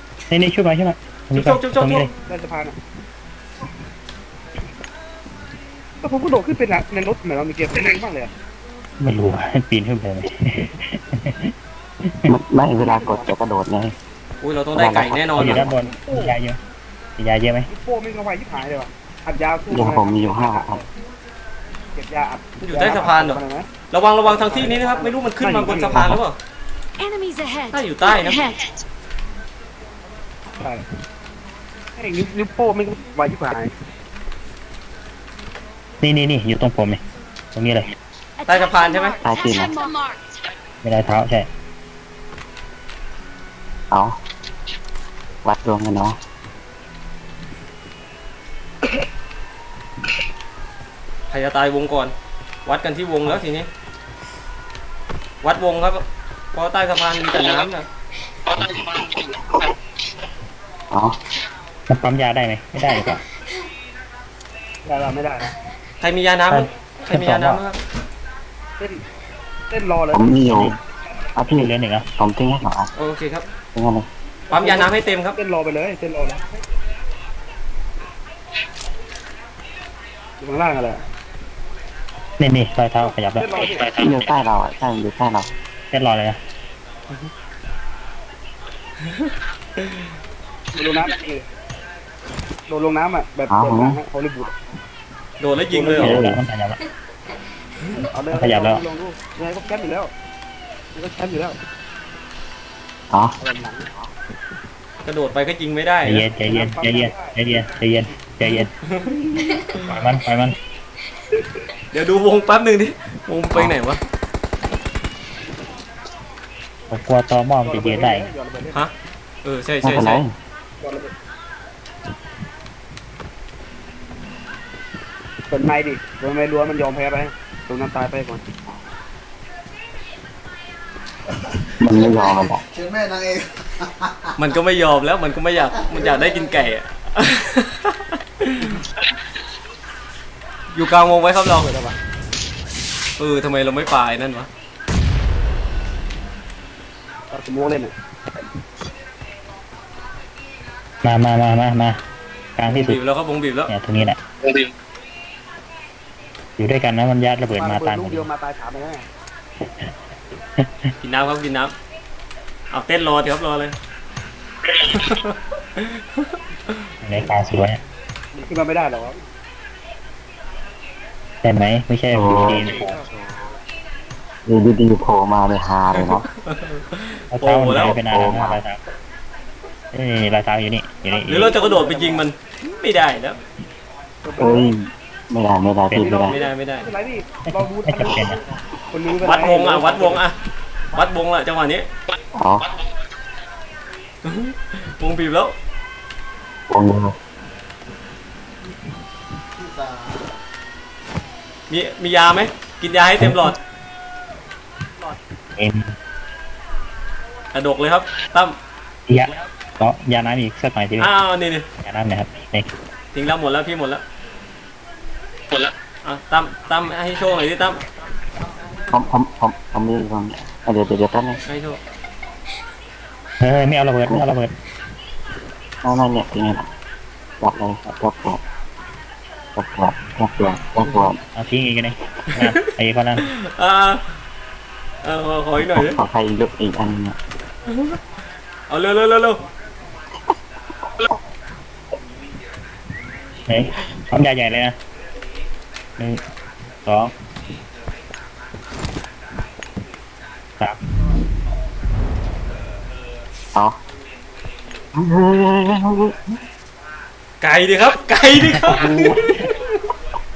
นี่นี่ช่วยมาช่วยมาตรงนี้โชก่อนคโชคโชตรคงโชนี้คเลยใต้สะพานอะก็ผมก็โดดขึ้นเป็นในรถเหมือนเรามีเกียร์เล่นบ้างเลยไม่รู้ว่าปีนขึ้นไปไหมไม่ไม่เวลากดจะกระโดดไงอุ้ยเราต้องได้ไก่แน่นอนอยู่ด้านบนมียาเยอะมียาเยอะไหมโป้ไม่กระไวยิบหายเลยว่ะอัดยาวสู้เดี๋ยวผมมีอยู่ห้าอัน เก็บยาอัดอยู่ใต้สะพานเหรอระวังระวังทางที่นี้นะครับ ไม่รู้มันขึ้นมาบนสะพานหรือเปล่า Enemies ahead. ถ้าอยู่ใต้นะ Ahead. ใช่ไอ้นิ้วนิ้วโป้ไม่ไวยิบหายนี่นี่นี่อยู่ตรงผมนี่ตรงนี้เลยใต้สะพานใช่ไหมใต้ตีนนะ Attack marked. ไม่ได้เท้าใช่ เอาวัดดวงกันเนาะ ใครจะตายวงก่อน วัดกันที่วงแล้วทีนี้ วัดวงครับเพราะใต้สะพานมีแต่น้ำนะเอามันปั๊มยาได้ไหมไม่ได้หรือเปล่าได้เราไม่ได้นะใครมียาน้ำบ้างใครมียาน้ำบ้างครับเต้นเต้นรอเลยผมมีอยู่เอาพี่เหลือหนึ่งอะผมทิ้งให้สองอันโอเคครับทิ้งให้เลยปั๊มยาน้ำให้เต็มครับ เต้นรอไปเลยเต้นรอเลยอยู่ข้างล่างอะไร นี่นี่รอยเท้าขยับแล้วเต้นรอที่อยู่ใต้เราอะใช่อยู่ใต้เราเต้นรอเลยนะลงน้ำเลยโดนลงน้ำอะแบบเปิดน้ำฮอลลีวูดโดดแล้วยิงเลยเหรขยับอแล้วมันขยับแล้วเอาเลยขยับแล้วลงดูยังไงก็แคปอยู่แล้วยังไงก็แคปอยู่แล้วเอาเอาแบบหนังกระโดดไปก็ยิงไม่ได้ใจเย็นใจเย็นใจเย็นใจเย็นใจเย็นใจเย็นปล่อยมันปล่อยมันเดี๋ยวดูวงแป๊บหนึ่งดิวงไปไหนวะผมกลัวตอหม้อมันจะยืนได้หยอดระเบิดเลยฮะเออใช่ไม่ใช่เป็นไรใช่หยอดระเบิดเปิดไม้ดิเปิดไม้รั้วมันยอมแพ้ไปตรงนั้นตายไปก่อนมันไม่ยอมมันแหละเชิญแม่นางเอกมันก็ไม่ยอมแล้วมันก็ไม่อยากมันอยากได้กินไก่อะ อยู่กลางวงไว้ครับเราเออทำไมเราไม่ปลายนั่นวะเอาสมมติเล่นอะมามามามามากลางที่สุดบีบแล้วครับวงบีบแล้วเนี่ยตรงนี้แหละอยู่ด้วยกันนะมันยัดระเบิดมาตายหลูมกดเดียวมาตายถามไปแล้วไงกินน้ำครับกินน้ำเอาเต้นรอเดี๋ยวครับรอเลยในกลางสวยมันขึ้นมาไม่ได้หรอก ใช่ไหมไม่ใช่อยู่ดีอยู่ดีๆโผล่มาเลยฮาเลยเนาะๆรอยเท้ามันหายไปนานแล้วนะรอยเท้าเอ้ยรอยเท้าอยู่นี่อยู่นี่หรือเราจะกระโดดไปยิงมันไม่ได้แล้วเอ้ยไม่ได้ไม่ได้พี่ไม่ได้ไม่ได้ไม่ได้ไม่เป็นไรพี่เราดูไม่จำเป็นนะคนรู้วัดวงอะวัดวงอะวัดวงละจังหวะนี้อ๋อวงบีบแล้ววงเดียวที่สา มมีมียาไหมกินยาให้เต็มหลอดเอ็มกระดกเลยครับตั้มยาก็ยาน้ำอีกสักหน่อยสิอ้าวนี่นี่ยาน้ำนะครับนี่ทิ้งแล้วหมดแล้วพี่หมดแล้วหมดแล้วอะตั้มตั้มให้โชว์หน่อยดิตั้มผมผมผมผมมีอยู่ตรงนี้เดี๋ยวเดี๋ยวเดี๋ยวแป๊บนึงให้โชว์เฮ้ยไม่เอาระเบิดไม่เอาระเบิดไม่ไม่เนี่ยยังไงล่ะจับเลยจับ อกกรอบกกรอบกกรอบเอาทิ้งอีกเลยนะไอ้คนนั้นเออเออขออีกหน่อยดิขอใครลุกอีกอันเนี่ยเอาเร็วเร็วเร็วเร็วเฮ้ยพร้มใหญ่ใหญ่เลยนะหนึ่งสองสามเอาไก่ดิครับ ไก่ดิครับ